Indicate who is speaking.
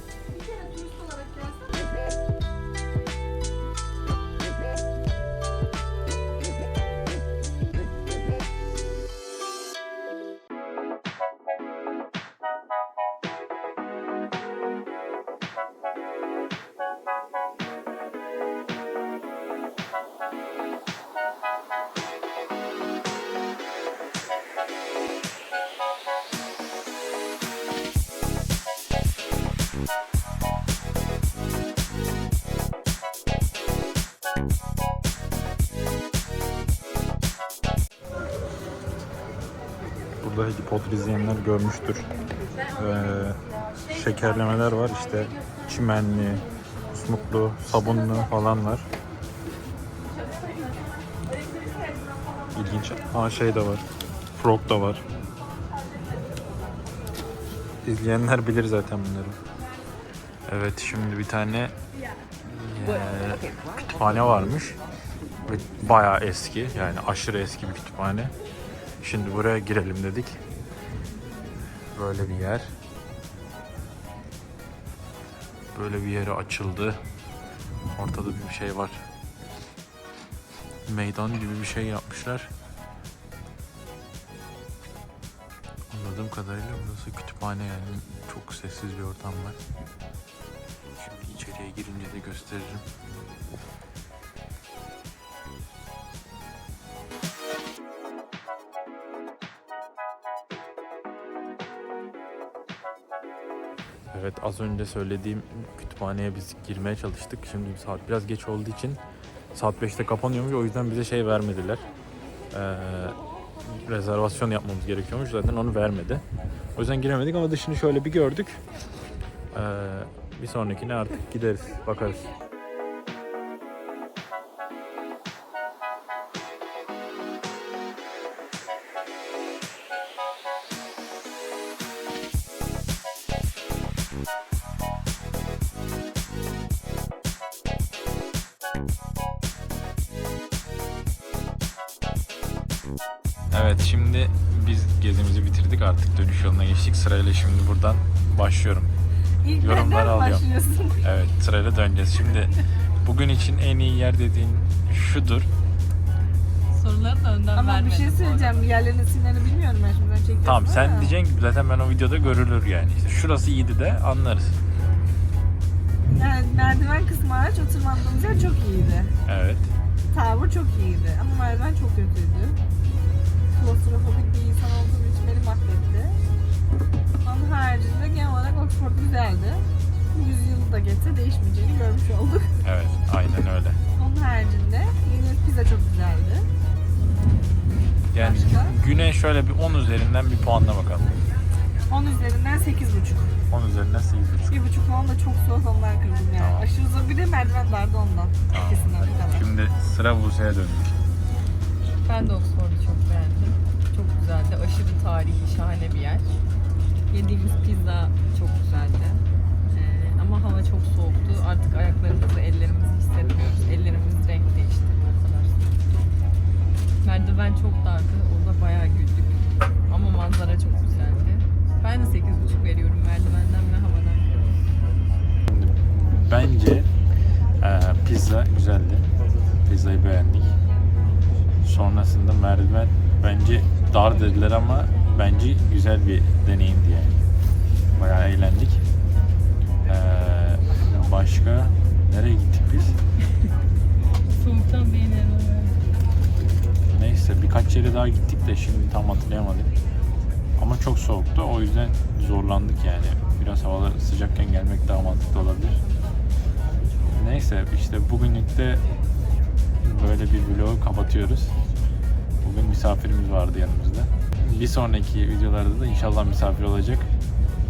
Speaker 1: Harry Potter izleyenler görmüştür. Ee, şekerlemeler var işte çimenli, usmuklu, sabunlu falan var. İlginç. Aa şey de var. Frog da var. İzleyenler bilir zaten bunları. Evet şimdi bir tane eee, kütüphane varmış. Ve bayağı eski yani aşırı eski bir kütüphane. Şimdi buraya girelim dedik. Böyle bir yer. Böyle bir yere açıldı. Ortada bir şey var. Meydan gibi bir şey yapmışlar. Anladığım kadarıyla burası kütüphane yani çok sessiz bir ortam var. Şimdi içeriye girince de gösteririm. Evet az önce söylediğim kütüphaneye biz girmeye çalıştık. Şimdi saat biraz geç olduğu için saat 5'te kapanıyormuş. O yüzden bize şey vermediler. Ee, rezervasyon yapmamız gerekiyormuş. Zaten onu vermedi. O yüzden giremedik ama dışını şöyle bir gördük. Ee, bir sonrakine artık gideriz, bakarız. Evet şimdi biz gezimizi bitirdik artık dönüş yoluna geçtik. Sırayla şimdi buradan başlıyorum.
Speaker 2: İlk
Speaker 1: Yorumları
Speaker 2: benden
Speaker 1: alıyorum. Evet sırayla döneceğiz. Şimdi bugün için en iyi yer dediğin şudur.
Speaker 3: Soruları da önden
Speaker 2: Ama bir
Speaker 3: vermedim
Speaker 2: şey
Speaker 3: bu arada.
Speaker 2: söyleyeceğim. Yerlerin isimlerini bilmiyorum ben şimdi. Ben çekiyorum.
Speaker 1: Tamam sen diyeceksin ki zaten ben o videoda görülür yani. İşte şurası iyiydi de anlarız.
Speaker 2: Kısmı hariç o tırmandığımız yer çok iyiydi.
Speaker 1: Evet.
Speaker 2: Tower çok iyiydi ama merdiven çok kötüydü. Klostrofobik bir insan olduğum için beni mahvetti. Onun haricinde genel olarak Oxford güzeldi. Yüzyılı da geçse değişmeyeceğini görmüş olduk.
Speaker 1: Evet aynen öyle.
Speaker 2: Onun haricinde yine pizza çok güzeldi.
Speaker 1: Yani
Speaker 2: Başka?
Speaker 1: güne şöyle bir 10 üzerinden bir puanla bakalım.
Speaker 2: 10 üzerinden 8,5.
Speaker 1: 10 üzerinden 8,5.
Speaker 2: 1,5 falan da çok soğuk ondan kırdım yani.
Speaker 1: Tamam.
Speaker 2: Aşırı zor bir de merdiven dardı ondan.
Speaker 1: Tamam.
Speaker 2: İkisinden bu kadar.
Speaker 1: Şimdi sıra Buse'ye döndük.
Speaker 3: Ben de Oxford'u çok beğendim. Çok güzeldi. Aşırı tarihi, şahane bir yer. Yediğimiz pizza çok güzeldi. Ee, ama hava çok soğuktu. Artık ayaklarımızı, ellerimizi hissetmiyoruz. Ellerimiz renk değişti. O kadar. Merdiven çok dardı. Orada bayağı güldük. Ama manzara
Speaker 1: Bence eee, pizza güzeldi. Pizzayı beğendik. Sonrasında merdiven bence dar dediler ama bence güzel bir deneyimdi yani. Bayağı eğlendik. Eee, başka nereye gittik biz?
Speaker 3: Soğuktan beğenirim.
Speaker 1: Neyse birkaç yere daha gittik de şimdi tam hatırlayamadım. Ama çok soğuktu o yüzden zorlandık yani. Biraz havalar sıcakken gelmek daha mantıklı olabilir. Neyse işte bugünlük de böyle bir vlogu kapatıyoruz. Bugün misafirimiz vardı yanımızda. Bir sonraki videolarda da inşallah misafir olacak.